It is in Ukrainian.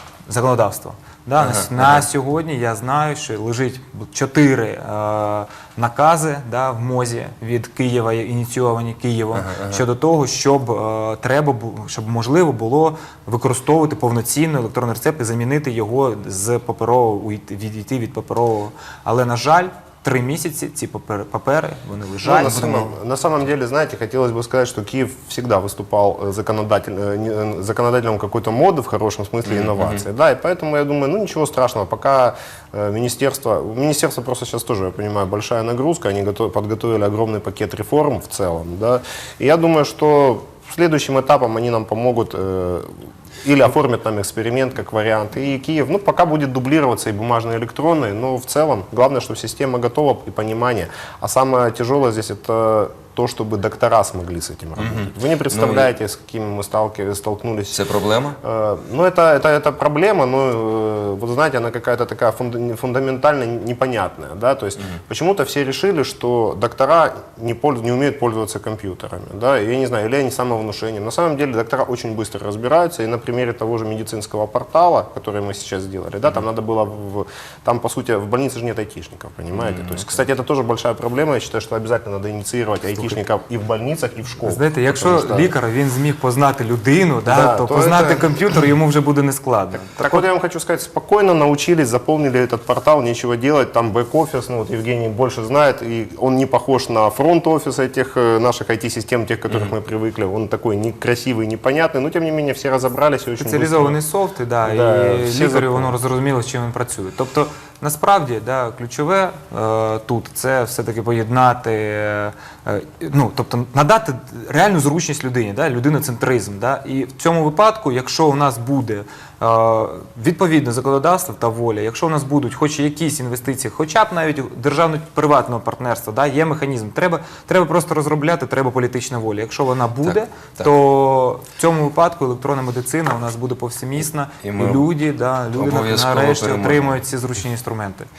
законодавство. Да, на ага. на сьогодні я знаю, що лежить чотири е, накази да, в МОЗі від Києва, ініційовані Києвом, щодо того, щоб е, треба щоб можливо було використовувати повноцінно електронний рецепт і замінити його з паперового, відійти від паперового. Але на жаль, три місяці ці папери, папери вони лежали. Ну, на, самом, на самом деле, знаете, хотелось бы сказать, что Киев всегда выступал э, э, э, законодателем какой-то моды в хорошем смысле mm-hmm. Да, и поэтому я думаю, ну ничего страшного, пока министерство, министерство просто сейчас тоже, я понимаю, большая нагрузка, они готов, подготовили огромный пакет реформ в целом, да, и я думаю, что следующим этапом они нам помогут э, или оформят нам эксперимент как вариант. И Киев, ну, пока будет дублироваться и бумажные и электронный, но в целом главное, что система готова и понимание. А самое тяжелое здесь это то, чтобы доктора смогли с этим работать. Вы не представляете, с какими мы сталки- столкнулись. Це проблема? Э, Ну, это, это, это проблема, но, э, вот знаете, она какая-то такая фунда- фундаментально непонятная, да, то есть почему-то все решили, что доктора не, польз- не умеют пользоваться компьютерами, да, я не знаю, или они самовнушением. На самом деле доктора очень быстро разбираются, и на примере того же медицинского портала, который мы сейчас сделали, да, там надо было, в, там, по сути, в больнице же нет айтишников, понимаете, то есть, кстати, это тоже большая проблема, я считаю, что обязательно надо инициировать айтишников айтішників і в больницях, і в школах. Знаєте, якщо що... лікар він зміг познати людину, да, да то, то познати это... комп'ютер йому вже буде нескладно. Так, так, так от я вам хочу сказати, спокійно навчились, заповнили этот портал, нічого делать. там бэк-офіс, ну от Євгеній більше знає, і він не похож на фронт офіс тих э, наших IT-систем, тих, яких mm -hmm. ми привикли. Він такий некрасивий, непонятний, але тим не менше всі розібралися. Спеціалізований софт, да, да, і лікарю зап... воно розуміло, з чим він працює. Тобто насправді, да, ключове е, тут це все-таки поєднати, е, е, ну, тобто надати реальну зручність людині, да, людиноцентризм. Да, і в цьому випадку, якщо у нас буде відповідне законодавство та воля, якщо у нас будуть хоч якісь інвестиції, хоча б навіть державно-приватного партнерства, да, є механізм. Треба, треба просто розробляти, треба політична воля. Якщо вона буде, так. то в цьому випадку електронна медицина у нас буде повсемісна, І і, ми люди, да, люди нарешті переможемо. отримують ці зручні інструменти.